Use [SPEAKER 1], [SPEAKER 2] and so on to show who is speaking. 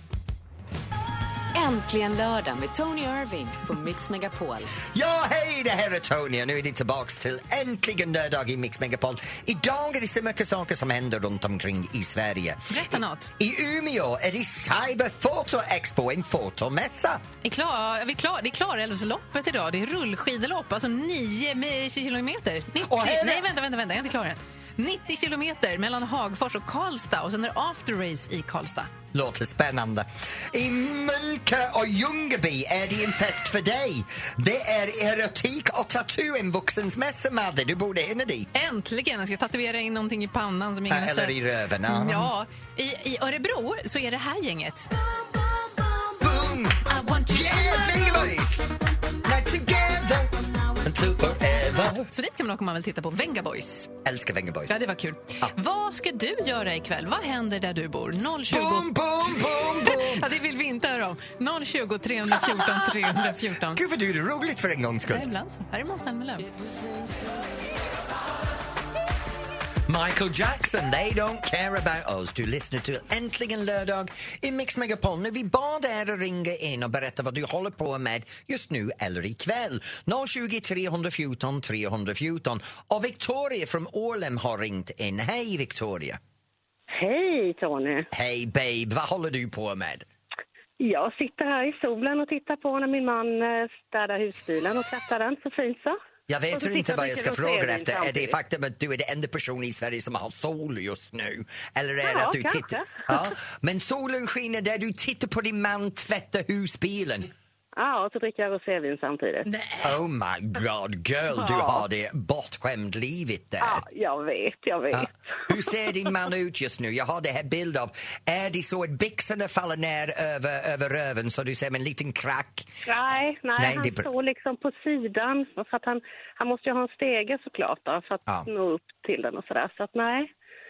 [SPEAKER 1] Äntligen lördag med Tony Irving på Mix Megapol.
[SPEAKER 2] Ja, hej, det här är Tony och nu är det tillbaks till äntligen lördag i Mix Megapol. Idag är det så mycket saker som händer runt omkring i Sverige.
[SPEAKER 3] Berätta något.
[SPEAKER 2] I Umeå är det Cyber Photo Expo, en fotomässa.
[SPEAKER 3] Är klar, är vi klar, det är Klarälvsloppet idag. Det är rullskidlopp, alltså 9 mi- kilometer. 90,
[SPEAKER 2] Åh, är det-
[SPEAKER 3] nej, vänta, vänta, vänta, jag är inte klar än. 90 kilometer mellan Hagfors och Karlstad och sen är det afterrace i Karlstad.
[SPEAKER 2] Låter spännande. I Munke och Ljungby är det en fest för dig. Det är erotik och tattoo, vuxens mässa, Madde. Du borde hinna dit.
[SPEAKER 3] Äntligen! Jag ska tatuera in någonting i pannan som ingen har
[SPEAKER 2] Eller
[SPEAKER 3] sett.
[SPEAKER 2] i röven.
[SPEAKER 3] Mm, Ja, i, I Örebro så är det här gänget.
[SPEAKER 2] Boom!
[SPEAKER 3] I want you
[SPEAKER 2] Yeah, think about this! Not together until forever.
[SPEAKER 3] Så dit kan man åka om man vill titta på Venga Boys.
[SPEAKER 2] Älskar Venga Boys.
[SPEAKER 3] Ja, det var kul.
[SPEAKER 2] Ja.
[SPEAKER 3] Vad ska du göra ikväll? Vad händer där du bor? 020...
[SPEAKER 2] Boom, boom, boom, boom!
[SPEAKER 3] Ja, det vill vi inte höra om. 020 314 314.
[SPEAKER 2] Gud vad du är roligt för en gångs
[SPEAKER 3] Ja,
[SPEAKER 2] skull.
[SPEAKER 3] ibland så. Här är Måns Zelmerlöw.
[SPEAKER 2] Michael Jackson, they don't care about us. Du lyssnar till Äntligen lördag i Mix Megapol. Nu vi bad er att ringa in och berätta vad du håller på med just nu eller ikväll. 020 314 314. Och Victoria från Ålem har ringt in. Hej Victoria!
[SPEAKER 4] Hej Tony!
[SPEAKER 2] Hej babe, vad håller du på med?
[SPEAKER 4] Jag sitter här i solen och tittar på när min man eh, städar husbilen och tvättar den så fint så.
[SPEAKER 2] Jag
[SPEAKER 4] Och
[SPEAKER 2] vet
[SPEAKER 4] så
[SPEAKER 2] ju inte
[SPEAKER 4] tittar
[SPEAKER 2] vad
[SPEAKER 4] vi
[SPEAKER 2] jag
[SPEAKER 4] till
[SPEAKER 2] ska fråga
[SPEAKER 4] roteringen
[SPEAKER 2] efter. Är det
[SPEAKER 4] samtidigt.
[SPEAKER 2] faktum att du är den enda personen i Sverige som har sol just nu? Eller är det
[SPEAKER 4] Ja,
[SPEAKER 2] att du
[SPEAKER 4] kanske.
[SPEAKER 2] tittar... Ja, men solen skiner där du tittar på din man tvätta husbilen.
[SPEAKER 4] Ja, och så dricker jag rosévin samtidigt.
[SPEAKER 2] Oh my god, girl, du har det bortskämd livet där.
[SPEAKER 4] Ja, jag vet, jag vet.
[SPEAKER 2] Hur ser din man ut just nu? Jag har det här bild av, är det så att byxorna faller ner över, över röven så du ser en liten krack?
[SPEAKER 4] Nej, nej,
[SPEAKER 2] Nej,
[SPEAKER 4] han
[SPEAKER 2] det är bra.
[SPEAKER 4] står liksom på sidan. För att han, han måste ju ha en stege såklart då, för att
[SPEAKER 2] Ja.
[SPEAKER 4] nå upp till den och sådär. Så att nej.